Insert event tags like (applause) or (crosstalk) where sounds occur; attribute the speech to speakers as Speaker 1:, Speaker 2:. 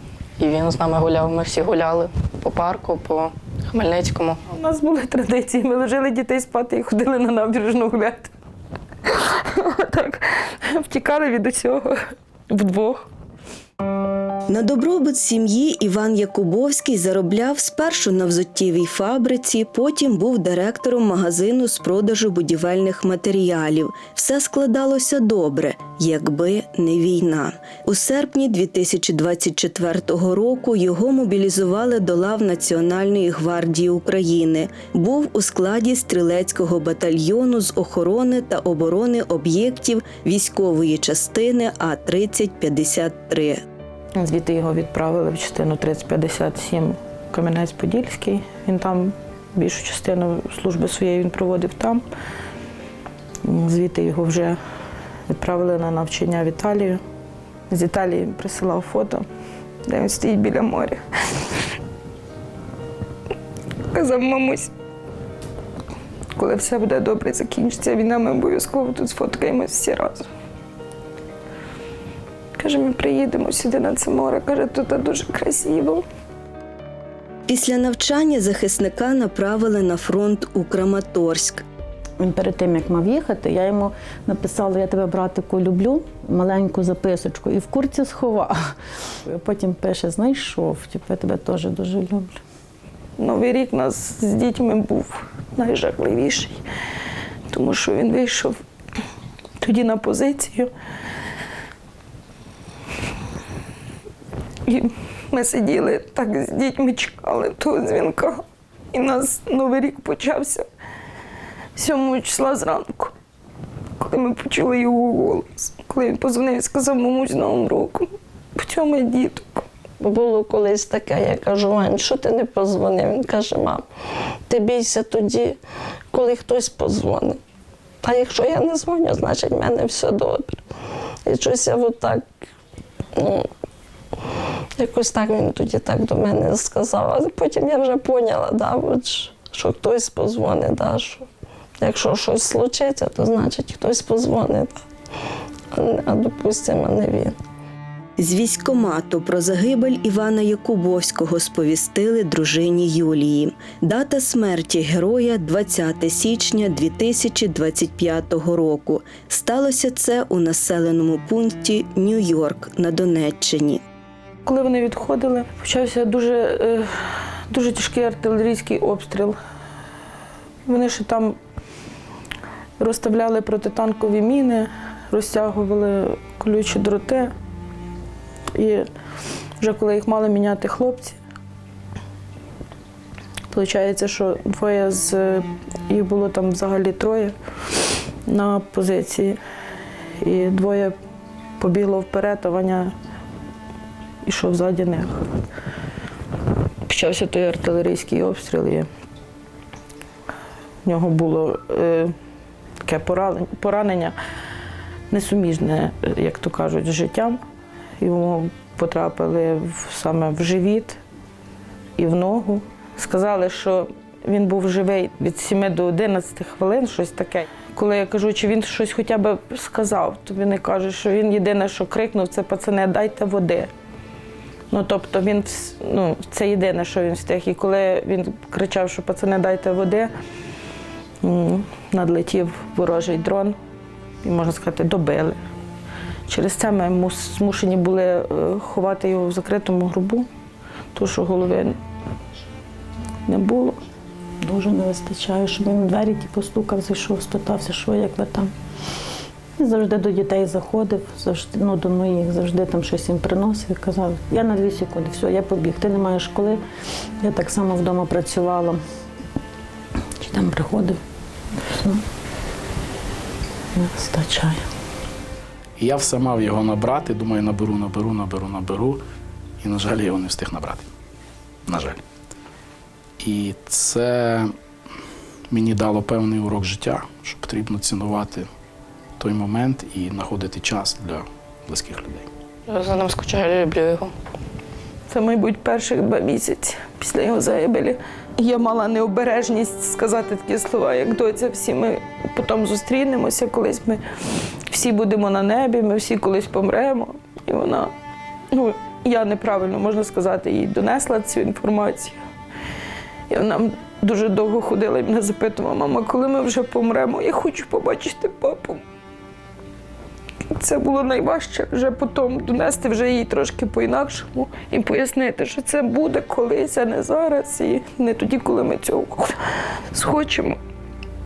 Speaker 1: І він з нами гуляв. Ми всі гуляли по парку, по Хмельницькому.
Speaker 2: У нас були традиції. Ми ложили дітей спати і ходили на набережну гуляти. (laughs) Так, втікали від усього вдвох.
Speaker 3: На добробут сім'ї Іван Якубовський заробляв спершу на взуттєвій фабриці, потім був директором магазину з продажу будівельних матеріалів. Все складалося добре, якби не війна. У серпні 2024 року його мобілізували до лав Національної гвардії України. Був у складі стрілецького батальйону з охорони та оборони об'єктів військової частини А 3053
Speaker 2: Звідти його відправили в частину 3057 Кам'янець-Подільський. Він там більшу частину служби своєї він проводив там. Звідти його вже відправили на навчання в Італію. З Італії присилав фото, де він стоїть біля моря. Казав, мамусь, коли все буде добре, закінчиться війна, ми обов'язково тут сфоткаємось всі разом. Каже, ми приїдемо сюди на це море. Каже, тут дуже красиво.
Speaker 3: Після навчання захисника направили на фронт у Краматорськ.
Speaker 4: Він перед тим, як мав їхати, я йому написала, я тебе, братику, люблю, маленьку записочку, і в курці сховав. Потім пише, знайшов, типу, я тебе теж дуже люблю.
Speaker 2: Новий рік у нас з дітьми був найжахливіший, тому що він вийшов тоді на позицію. І ми сиділи так з дітьми, чекали того дзвінка. І у нас новий рік почався 7 числа зранку, коли ми почули його голос. Коли він позвонив і сказав, мамусь, з Новим роком, по цьому діток.
Speaker 5: Було колись таке, я кажу, Вань, що ти не позвонив? Він каже, мам, ти бійся тоді, коли хтось позвонить. А якщо я не дзвоню, значить в мене все добре. І щось я отак, ну, якось так він тоді так до мене сказав. Але потім я вже поняла, да, от, що хтось позвонить, да, що якщо щось случиться, то значить хтось позвонить. А, допустимо, не він.
Speaker 3: З військкомату про загибель Івана Якубовського сповістили дружині Юлії. Дата смерті героя 20 січня 2025 року. Сталося це у населеному пункті Нью-Йорк на Донеччині.
Speaker 2: Коли вони відходили, почався дуже, е, дуже тяжкий артилерійський обстріл. Вони ще там розставляли протитанкові міни, розтягували колючі дроти. І вже коли їх мали міняти хлопці, виходить, що двоє з їх було там взагалі троє на позиції. І двоє побігло вперед, а Ваня ішов ззаді них. Почався той артилерійський обстріл, і в нього було е, таке поранення, несуміжне, е, як то кажуть, з життям. Йому потрапили в, саме в живіт і в ногу. Сказали, що він був живий від 7 до 11 хвилин, щось таке. Коли я кажу, чи він щось хоча б сказав, то вони кажуть, що він єдине, що крикнув, це пацани, дайте води. Ну, тобто він ну, це єдине, що він встиг. І коли він кричав, що пацани, дайте води, надлетів ворожий дрон, і можна сказати, добили. Через це ми змушені були е, ховати його в закритому гробу, тому що голови не було.
Speaker 4: Дуже не вистачає, щоб він в двері постукав, зайшов, спитався, що як ви там. І завжди до дітей заходив, завжди, ну, до моїх, завжди там щось їм приносив і казав, я на дві секунди, все, я побіг, ти не маєш коли. Я так само вдома працювала. Чи там приходив, все. Не вистачає.
Speaker 6: Я все мав його набрати, думаю, наберу, наберу, наберу, наберу. І, на жаль, я його не встиг набрати. На жаль. І це мені дало певний урок життя, що потрібно цінувати той момент і знаходити час для близьких людей.
Speaker 1: Я за ним скучаю, люблю його.
Speaker 2: Це, мабуть, перших два місяці після його загибелі. Я мала необережність сказати такі слова, як доця, всі ми потім зустрінемося, колись ми всі будемо на небі, ми всі колись помремо. І вона, ну, я неправильно можна сказати, їй донесла цю інформацію. І вона дуже довго ходила і мене запитувала, мама, коли ми вже помремо, я хочу побачити папу. Це було найважче вже потім донести вже її трошки по-інакшому і пояснити, що це буде колись, а не зараз, і не тоді, коли ми цього (laughs) схочемо.